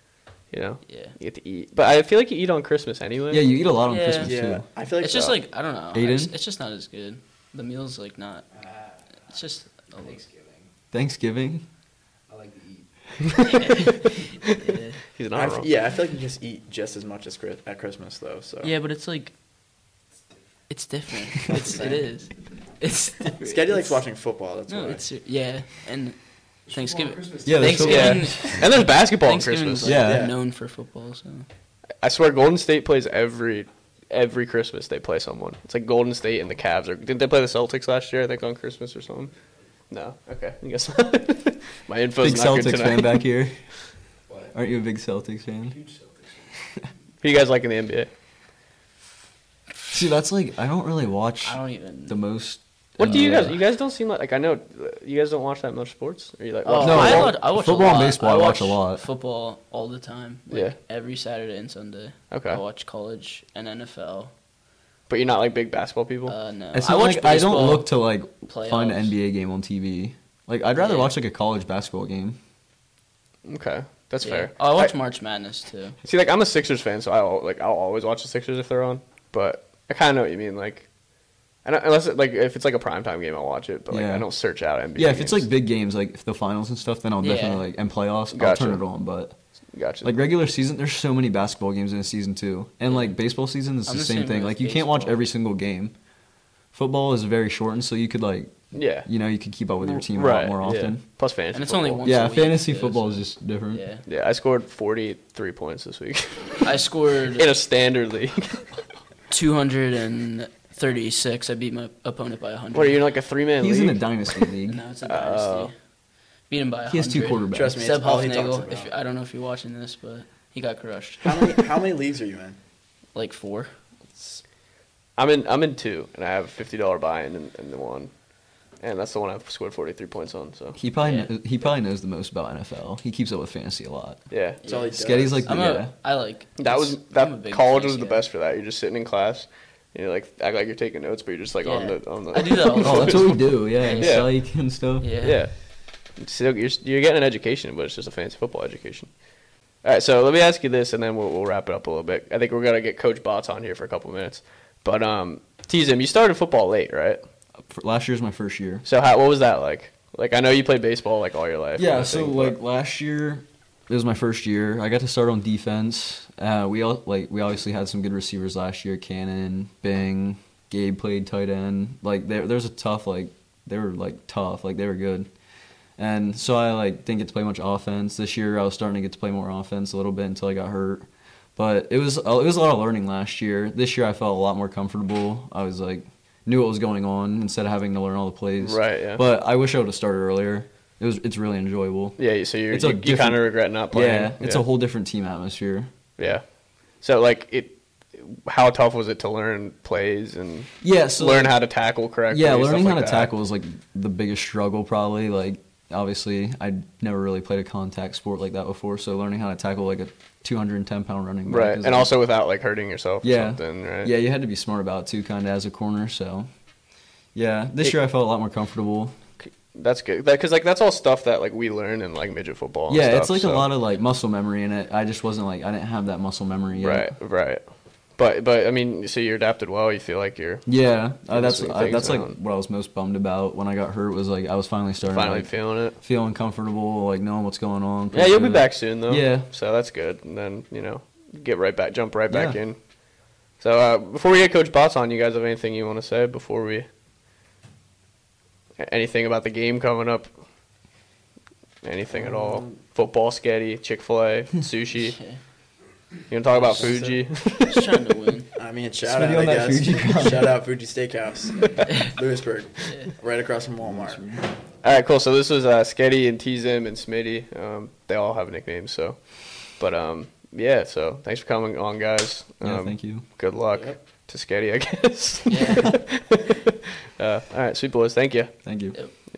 You know, Yeah. you get to eat, but I feel like you eat on Christmas anyway. yeah, you eat a lot on Yeah. Christmas yeah, too. I feel like It's just uh, like I don't know. Aiden? It's, it's just not as good. The meal's like not. It's just. a little- Thanksgiving. Thanksgiving. I like to eat. Yeah. he's I not f- wrong. yeah, I feel like you just eat just as much as Chris- at Christmas though. So yeah, but it's like. It's different. It's it is. It's. different. Sketty likes It's- watching football. That's No, why. it's yeah, and Thanksgiving. Yeah, there's football. Thanksgiving. And there's basketball on Christmas. Thanksgiving's like Yeah. known for football. So I swear, Golden State plays every every Christmas they play someone. It's like Golden State and the Cavs. Or didn't they play the Celtics last year? I think on Christmas or something. No. Okay. I guess my info's big not good Celtics tonight. fan back here. What? Aren't you a big Celtics fan? Huge Celtics. Who you guys like in the NBA? See, that's like I don't really watch I don't even. the most. What do you uh, guys? You guys don't seem like like I know uh, you guys don't watch that much sports. Are you like? Oh, watch No, I football? watch, I watch a football and lot. baseball, I watch a lot. Football all the time. Like Yeah. Every Saturday and Sunday. Okay. I watch college and NFL. But you're not like big basketball people. Uh, no, It's I not watch. like I don't baseball. look to like find playoffs. an NBA game on TV. Like I'd rather Yeah. watch like a college basketball game. okay, that's Yeah. fair. Oh, I watch March Madness too. See, like I'm a Sixers fan, so I will like I'll always watch the Sixers if they're on. But I kind of know what you mean. Like, I don't, unless it, like if it's like a primetime game, I'll watch it. But like Yeah. I don't search out NBA. Yeah, if it's games. like big games, like if the finals and stuff, then I'll Yeah. definitely like and playoffs. Gotcha. I'll turn it on, but gotcha. like regular season, there's so many basketball games in a season too, and like baseball season is I'm the, the same same thing. with Like you can't watch baseball. every single game. Football is very shortened, so you could like yeah, you know you could keep up with your team right a lot more yeah. often. Plus fantasy, And it's only football. Once Yeah, a week, fantasy yeah, football is so- just different. Yeah. Yeah, I scored 43 points this week I scored in a standard league. 236. I beat my opponent by 100. what are you in like a three man league? He's in a dynasty league. No, it's a Oh. dynasty. Beat him by 100. He has two quarterbacks. Trust me, Seb it's all he talks Hoffnagel. If, about. I don't know if you're watching this, but he got crushed. How many how many leagues are you in? Like four. I'm in I'm in two, and I have a fifty dollar buy in in the one, and that's the one I've scored forty three points on. So He probably Yeah. kno- he probably knows the most about NFL. He keeps up with fantasy a lot. yeah, It's all he does. Sketty's like the, I'm yeah. a, I like. that was it's- I'm a that big college fan, was the yeah. best for that. You're just sitting in class, and you're like act like you're taking notes, but you're just like on Yeah. the on the. I do that all the Oh, that's what we do. Yeah, Yeah. and Yeah. psych and stuff. Yeah. yeah. So you're you're getting an education, but it's just a fancy football education. All right, so let me ask you this, and then we'll, we'll wrap it up a little bit. I think we're gonna get Coach Bots on here for a couple minutes, but um, tease him. You started football late, right? For- Last year's my first year. So how what was that like? Like I know you played baseball like all your life. and Yeah, so everything, like but- last year, it was my first year. I got to start on defense. Uh, we all like we obviously had some good receivers last year. Cannon, Bing, Gabe played tight end. Like there, there's a tough like they were like tough. Like they were good. And so I like didn't get to play much offense this year. I was starting to get to play more offense a little bit until I got hurt. But it was uh, it was a lot of learning last year. This year I felt a lot more comfortable. I was like knew what was going on instead of having to learn all the plays. Right, yeah. But I wish I would have started earlier. It was it's really enjoyable. Yeah, so you're, It's you, a you kind of different- regret not playing. Yeah, it's a whole different team atmosphere. yeah. So like it, how tough was it to learn plays and Yeah, so learn how to tackle correctly? yeah, and stuff learning how like to that? tackle is like the biggest struggle probably. Like obviously, I never really played a contact sport like that before, so learning how to tackle like a 210 pound running back Right, is, and like- also without like hurting yourself. yeah, or something, right. yeah, you had to be smart about it too, kind of as a corner. So yeah, this It- year I felt a lot more comfortable. that's good. Because like that's all stuff that like we learn in like midget football. and Yeah, stuff, it's like so- a lot of like muscle memory in it. I just wasn't like I didn't have that muscle memory yet. right, right. But but I mean, so you adapted well. You feel like you're Yeah, uh, Things- that's uh, things that's like around. what I was most bummed about when I got hurt was like I was finally starting to, finally like, feeling it. feeling comfortable, like knowing what's going on. Yeah, you'll be Pretty back soon though. Yeah. So that's good. And then, you know, get right back jump right back Yeah. in. So uh, before we get Coach Bots on, you guys have anything you want to say before we a- anything about the game coming up? Anything at all? Um, Football sketty, Chick fil A, sushi. Yeah. You wanna talk about Just, uh, Fuji? Just trying to win. I mean, shout Smitty out, on I that guess. Fuji comment. shout out Fuji Steakhouse, Lewisburg, right across from Walmart. all right, cool. So this was uh Sketty and T Zim and Smitty. Um, they all have nicknames, so but um yeah, so thanks for coming on guys. Um, good. Yeah, thank you. good luck Yep. to Sketty, I guess. uh, all right, sweet boys, thank you. Thank you. Yep.